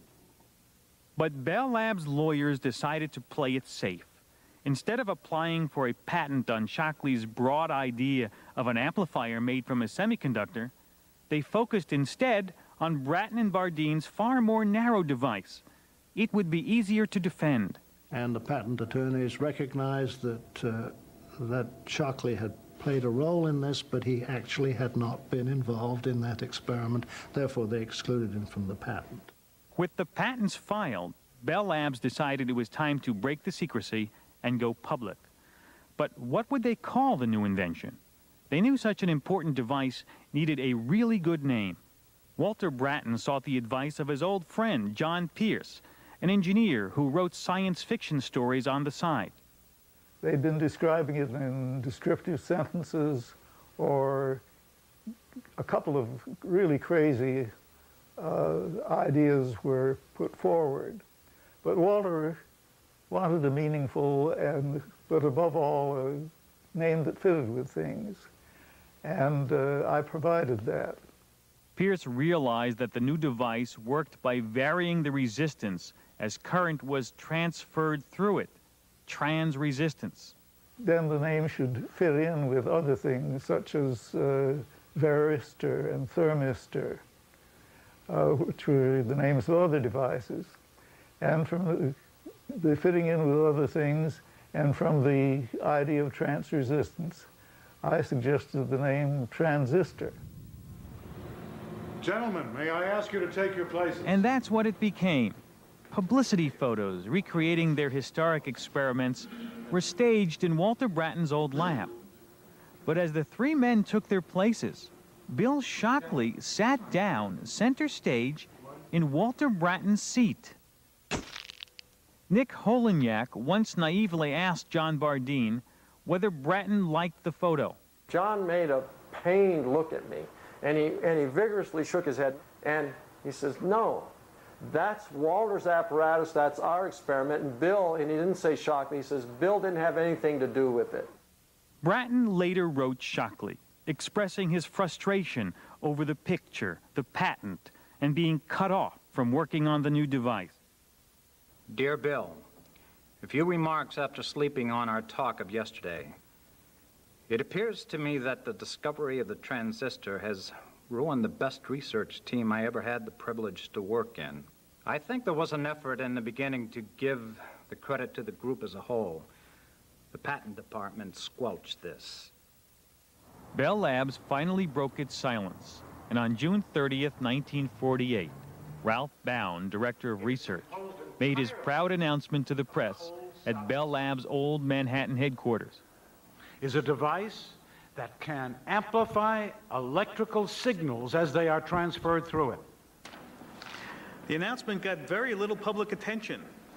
But Bell Labs lawyers decided to play it safe. Instead of applying for a patent on Shockley's broad idea of an amplifier made from a semiconductor, they focused instead on Brattain and Bardeen's far more narrow device, it would be easier to defend. And the patent attorneys recognized that, uh, that Shockley had played a role in this, but he actually had not been involved in that experiment. Therefore, they excluded him from the patent. With the patents filed, Bell Labs decided it was time to break the secrecy and go public. But what would they call the new invention? They knew such an important device needed a really good name. Walter Brattain sought the advice of his old friend, John Pierce, an engineer who wrote science fiction stories on the side. They'd been describing it in descriptive sentences or a couple of really crazy uh, ideas were put forward. But Walter wanted a meaningful and, but above all, a name that fitted with things. And uh, I provided that. Pierce realized that the new device worked by varying the resistance as current was transferred through it, trans resistance. Then the name should fit in with other things such as uh, varistor and thermistor, uh, which were the names of other devices. And from the, the fitting in with other things and from the idea of trans resistance, I suggested the name transistor. Gentlemen, may I ask you to take your places? And that's what it became. Publicity photos recreating their historic experiments were staged in Walter Brattain's old lab. But as the three men took their places, Bill Shockley sat down center stage in Walter Brattain's seat. Nick Holonyak once naively asked John Bardeen whether Brattain liked the photo. John made a pained look at me, and he, and he vigorously shook his head, and he says, no, that's Walter's apparatus, that's our experiment, and Bill, and he didn't say Shockley, he says, Bill didn't have anything to do with it. Brattain later wrote Shockley, expressing his frustration over the picture, the patent, and being cut off from working on the new device. Dear Bill, a few remarks after sleeping on our talk of yesterday. It appears to me that the discovery of the transistor has ruined the best research team I ever had the privilege to work in. I think there was an effort in the beginning to give the credit to the group as a whole. The patent department squelched this. Bell Labs finally broke its silence, and on June 30th, 1948, Ralph Bown, director of research, made his proud announcement to the press at Bell Labs' old Manhattan headquarters. Is a device that can amplify electrical signals as they are transferred through it. The announcement got very little public attention.